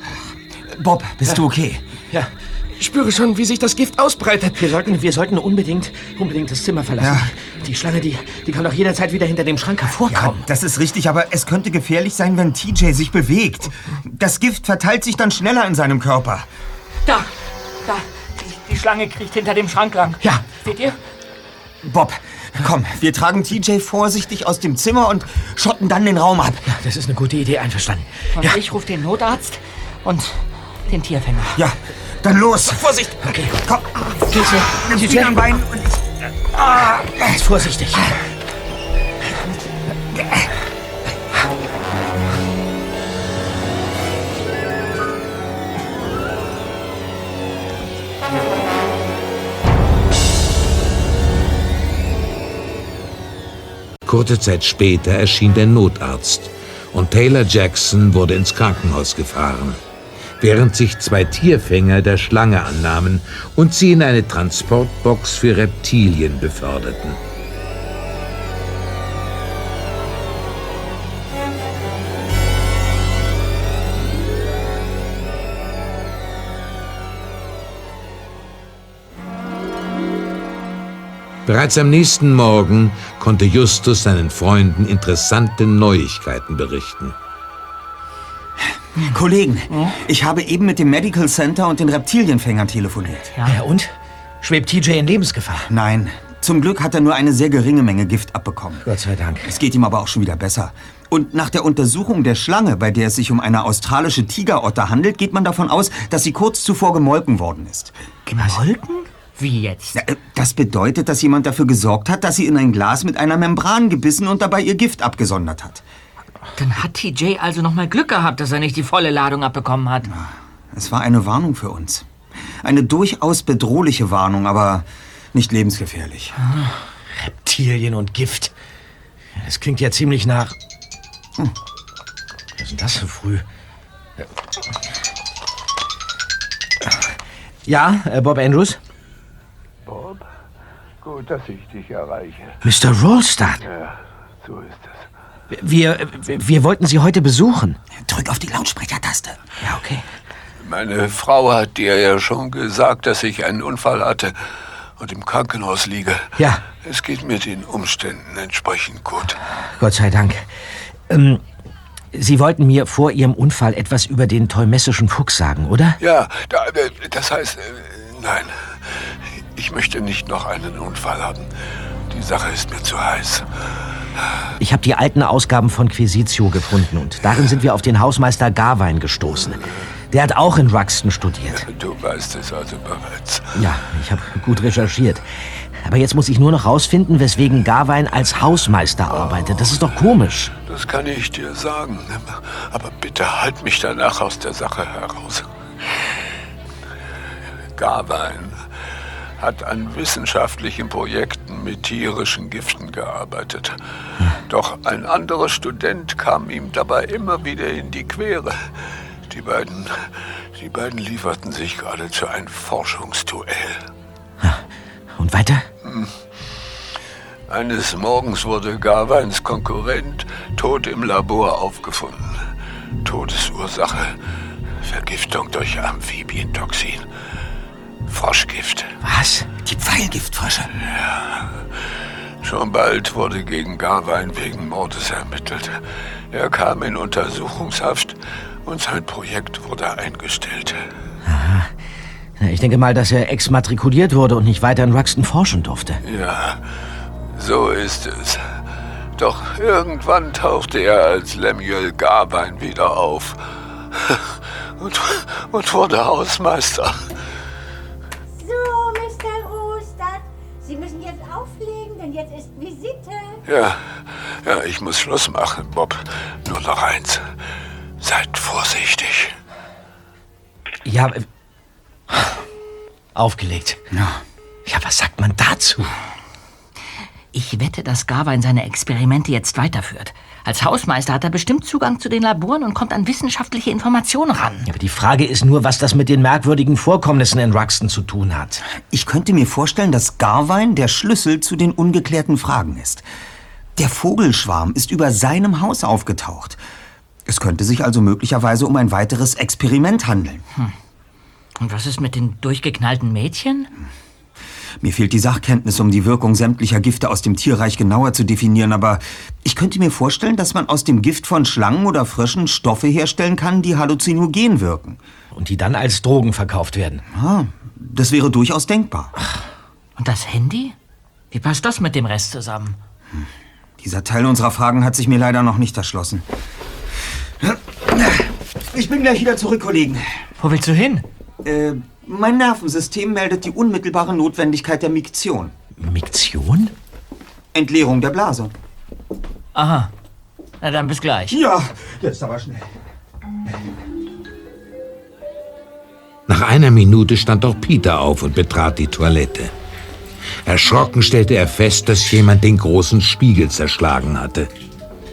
Bob, bist du okay? Ja, ich spüre schon, wie sich das Gift ausbreitet. Wir sollten, wir sollten unbedingt, unbedingt das Zimmer verlassen. Ja. Die Schlange, die, die kann doch jederzeit wieder hinter dem Schrank Ja, hervorkommen. das ist richtig, aber es könnte gefährlich sein, wenn TJ sich bewegt. Das Gift verteilt sich dann schneller in seinem Körper. Da, da. Die, die Schlange kriecht hinter dem Schrank lang. Ja. Seht ihr? Bob, komm, wir tragen TJ vorsichtig aus dem Zimmer und schotten dann den Raum ab. Ja, das ist eine gute Idee, einverstanden. Und Ja. ich rufe den Notarzt und den Tierfänger. Ja, dann los. Vorsicht! Okay, Komm, nimm TJ. die am Bein und... ganz vorsichtig. Kurze Zeit später erschien der Notarzt und Taylor Jackson wurde ins Krankenhaus gefahren, während sich zwei Tierfänger der Schlange annahmen und sie in eine Transportbox für Reptilien beförderten. Bereits am nächsten Morgen konnte Justus seinen Freunden interessante Neuigkeiten berichten. Kollegen, ich habe eben mit dem Medical Center und den Reptilienfängern telefoniert. Ja, und? Schwebt TJ in Lebensgefahr? Nein. Zum Glück hat er nur eine sehr geringe Menge Gift abbekommen. Gott sei Dank. Es geht ihm aber auch schon wieder besser. Und nach der Untersuchung der Schlange, bei der es sich um eine australische Tigerotter handelt, geht man davon aus, dass sie kurz zuvor gemolken worden ist. Gemolken? Wie jetzt? Äh, Das bedeutet, dass jemand dafür gesorgt hat, dass sie in ein Glas mit einer Membran gebissen und dabei ihr Gift abgesondert hat. Dann hat TJ also noch mal Glück gehabt, dass er nicht die volle Ladung abbekommen hat. Es war eine Warnung für uns. Eine durchaus bedrohliche Warnung, aber nicht lebensgefährlich. Reptilien und Gift. Das klingt ja ziemlich nach. Hm. Was ist denn das so früh? Ja, äh, Bob Andrews? Bob, gut, dass ich dich erreiche. Mr. Rolstad. Ja, so ist es. Wir, wir, wollten Sie heute besuchen. Drück auf die Lautsprechertaste. Ja, okay. Meine Frau hat dir ja schon gesagt, dass ich einen Unfall hatte und im Krankenhaus liege. Ja. Es geht mir den Umständen entsprechend gut. Gott sei Dank. Ähm, Sie wollten mir vor Ihrem Unfall etwas über den teumessischen Fuchs sagen, oder? Ja, da, äh, das heißt, äh, nein, ich möchte nicht noch einen Unfall haben. Die Sache ist mir zu heiß. Ich habe die alten Ausgaben von Quisitio gefunden und darin sind wir auf den Hausmeister Garwein gestoßen. Der hat auch in Ruxton studiert. Du weißt es also bereits. Ja, ich habe gut recherchiert. Aber jetzt muss ich nur noch rausfinden, weswegen Garwein als Hausmeister arbeitet. Das ist doch komisch. Das kann ich dir sagen. Aber bitte halt mich danach aus der Sache heraus. Garwein hat an wissenschaftlichen Projekten mit tierischen Giften gearbeitet. Doch ein anderer Student kam ihm dabei immer wieder in die Quere. Die beiden, die beiden lieferten sich geradezu ein Forschungsduell. Und weiter? Hm. Eines Morgens wurde Garweins Konkurrent tot im Labor aufgefunden. Todesursache Vergiftung durch Amphibientoxin. Froschgift. Was? Die Pfeilgiftfrösche. Ja. Schon bald wurde gegen Garwein wegen Mordes ermittelt. Er kam in Untersuchungshaft und sein Projekt wurde eingestellt. Aha. Ich denke mal, dass er exmatrikuliert wurde und nicht weiter in Ruxton forschen durfte. Ja, so ist es. Doch irgendwann tauchte er als Lemuel Garwein wieder auf und, und wurde Hausmeister. Denn jetzt ist Visite. Ja, ja, ich muss Schluss machen, Bob. Nur noch eins. Seid vorsichtig. Ja, äh, aufgelegt. Ja. Ja, was sagt man dazu? Ich wette, dass Garwein seine Experimente jetzt weiterführt. Als Hausmeister hat er bestimmt Zugang zu den Laboren und kommt an wissenschaftliche Informationen ran. Ja, aber die Frage ist nur, was das mit den merkwürdigen Vorkommnissen in Ruxton zu tun hat. Ich könnte mir vorstellen, dass Garwein der Schlüssel zu den ungeklärten Fragen ist. Der Vogelschwarm ist über seinem Haus aufgetaucht. Es könnte sich also möglicherweise um ein weiteres Experiment handeln. Hm. Und was ist mit den durchgeknallten Mädchen? Mir fehlt die Sachkenntnis, um die Wirkung sämtlicher Gifte aus dem Tierreich genauer zu definieren, aber ich könnte mir vorstellen, dass man aus dem Gift von Schlangen oder Fröschen Stoffe herstellen kann, die halluzinogen wirken. Und die dann als Drogen verkauft werden. Ah, das wäre durchaus denkbar. Und das Handy? Wie passt das mit dem Rest zusammen? Dieser Teil unserer Fragen hat sich mir leider noch nicht erschlossen. Ich bin gleich wieder zurück, Kollegen. Wo willst du hin? Äh, mein Nervensystem meldet die unmittelbare Notwendigkeit der Miktion. Miktion? Entleerung der Blase. Aha. Na dann bis gleich. Ja, jetzt aber schnell. Nach einer Minute stand auch Peter auf und betrat die Toilette. Erschrocken stellte er fest, dass jemand den großen Spiegel zerschlagen hatte.